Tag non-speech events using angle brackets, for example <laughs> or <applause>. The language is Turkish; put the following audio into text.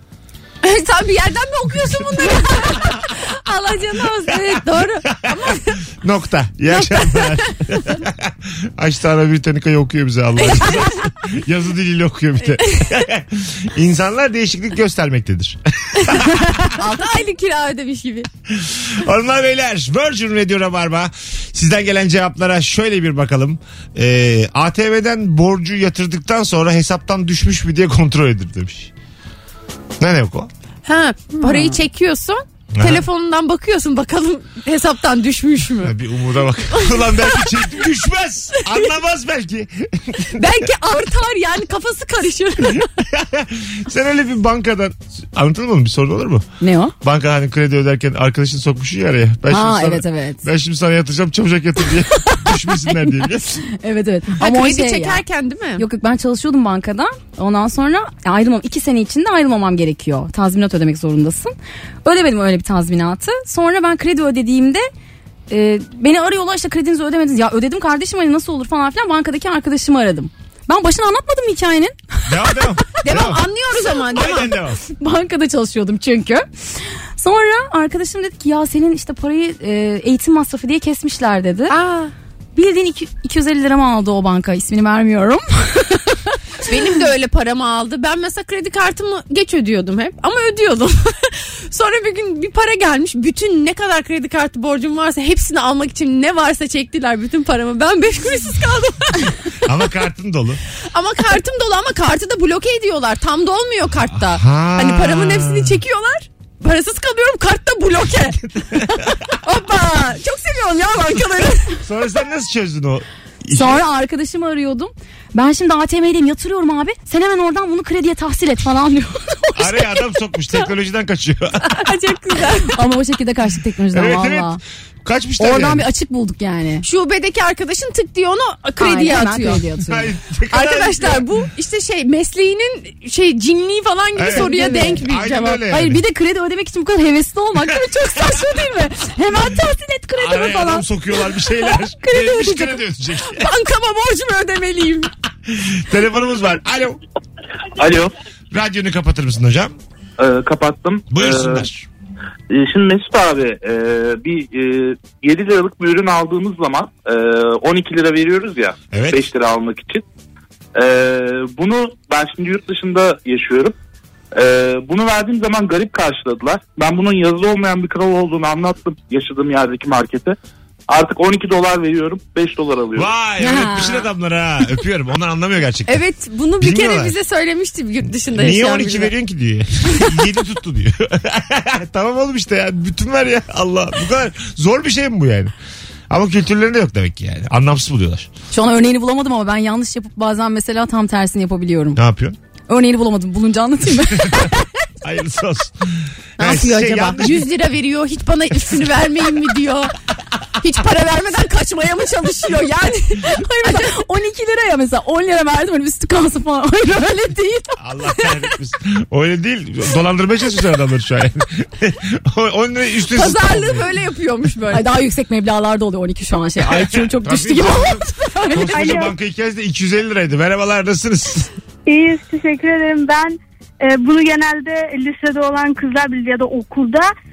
Sen bir yerden mi okuyorsun <laughs> bunları? Allah canına olsun. Evet doğru. Nokta. İyi <laughs> akşamlar. Açtığına Britannica'yı okuyor bize Allah aşkına. <laughs> Yazı diliyle okuyor bir de. İnsanlar değişiklik göstermektedir. 6 aylık kira ödemiş gibi. Hanımlar beyler Virgin Radio Rabarba. Sizden gelen cevaplara şöyle bir bakalım. Ee, ATV'den borcu yatırdıktan sonra hesaptan düşmüş mü diye kontrol edilir demiş. Ne demek o? Ha, parayı çekiyorsun. Telefonundan bakıyorsun bakalım hesaptan düşmüş mü? Ha, Bir umuda bak. <laughs> Ulan belki çekti düşmez. Anlamaz belki. <laughs> Belki artar yani kafası karışır. Sen öyle bir bankadan anlatılmadı mı? Bir sorun olur mu? ne o? Banka hani kredi öderken arkadaşın sokmuş ya araya. Ben şimdi Ha sana, evet evet. Ben şimdi sana yatıracağım çabucak yatır diye. <laughs> Düşmesinler diye. Evet evet. Ama Ama o kredi şey ya. çekerken değil mi? Yok yok ben çalışıyordum bankada. Ondan sonra ayrılmam. iki sene içinde ayrılmamam gerekiyor. Tazminat ödemek zorundasın. Ödemedim öyle bir tazminatı. Sonra ben kredi ödediğimde e, beni arıyorlar işte kredinizi ödemediniz. Ya ödedim kardeşim hani nasıl olur falan filan. Bankadaki arkadaşımı aradım. Ben başını anlatmadım hikayenin. <laughs> Devam devam. Devam anlıyoruz ama devam. Aynen devam. Bankada çalışıyordum çünkü. Sonra arkadaşım dedi ki ya senin işte parayı e, eğitim masrafı diye kesmişler dedi. Aa, Bildiğin iki- 250 liramı aldı o banka ismini vermiyorum. benim de öyle paramı aldı. Ben mesela kredi kartımı geç ödüyordum hep ama ödüyordum. <laughs> Sonra bir gün bir para gelmiş. Bütün ne kadar kredi kartı borcum varsa hepsini almak için ne varsa çektiler bütün paramı. Ben beş kuruşsuz kaldım. <laughs> Ama kartın dolu. Ama kartım dolu ama kartı da bloke ediyorlar. Tam dolmuyor kartta. Aha. Hani paramın hepsini çekiyorlar. Parasız kalıyorum kartta <laughs> bloke. Hoppa. Çok seviyorum ya bankaları. Sonra sen nasıl çözdün o? Sonra arkadaşımı arıyordum. Ben şimdi ATM'deyim yatırıyorum abi. Sen hemen oradan bunu krediye tahsil et falan <laughs> diyor. Araya adam sokmuş teknolojiden <laughs> kaçıyor. Çok güzel. Ama o şekilde karşı teknolojiden evet valla. evet. Kaçmışlar Oradan yani. bir açık bulduk yani. Şubedeki arkadaşın tık diye onu krediye Aynen, hemen atıyor. krediye <laughs> atıyor. Ay, ne kadar- Arkadaşlar bu işte şey mesleğinin şey cinliği falan gibi Evet. soruya Evet. denk bir Aynen cevap. öyle yani. Hayır bir de kredi ödemek için bu kadar hevesli olmak değil mi? <laughs> Çok saçma değil mi? Hemen tahsil et <laughs> kredimi Araya falan. adam sokuyorlar bir <laughs> şeyler. Kredi Gelmiş ödeyecek. kredi ödeyecek. Bankama borcumu ödemeliyim. Telefonumuz var. Alo. Alo. Radyonu kapatır mısın hocam? Ee, kapattım. Buyursunlar. Ee, e, şimdi Mesut abi e, bir e, 7 liralık bir ürün aldığımız zaman e, 12 lira veriyoruz ya Evet. 5 lira almak için. E, bunu ben şimdi yurt dışında yaşıyorum. E, bunu verdiğim zaman garip karşıladılar. Ben bunun yazılı olmayan bir kral olduğunu anlattım yaşadığım yerdeki markete. Artık 12 dolar veriyorum 5 dolar alıyorum. Vay Ya. öğretmişsin adamları ha. Öpüyorum. Onlar anlamıyor gerçekten. Evet bunu bir Bilmiyorlar. kere bize söylemişti yurt dışında Niye yaşayan 12 biri. veriyorsun ki diyor. <laughs> 7 tuttu diyor. <laughs> tamam oğlum işte ya. Bütün ver ya. Allah. Bu kadar zor bir şey mi bu yani? Ama kültürlerinde yok demek ki yani. Anlamsız buluyorlar. Şu an örneğini bulamadım ama ben yanlış yapıp bazen mesela tam tersini yapabiliyorum. Ne yapıyorsun? Örneğini bulamadım. Bulunca anlatayım mı? <laughs> Hayırlısı <laughs> olsun. Ne Yani yapıyor şey acaba? yanlış- 100 lira veriyor hiç bana üstünü vermeyin mi diyor. hiç para vermeden kaçmaya mı çalışıyor yani? Hayır mesela 12 liraya mesela 10 lira verdim hani üstü kalsın falan. Hayır öyle değil. Allah kahretmesin. Öyle değil. Dolandırmaya çalışıyor adamları şu an. <laughs> O- Onun üstüne Pazarlığı böyle yapıyormuş böyle. Ay daha yüksek meblağlarda oluyor 12 şu an <laughs> şey. Ay çok, çok düştü Tabii. gibi oldu. Koskoca Alo. banka hikayesi de 250 liraydı. Merhabalar <laughs> nasılsınız? İyiyiz teşekkür ederim. Ben e, bunu genelde lisede olan kızlar bilir ya da okulda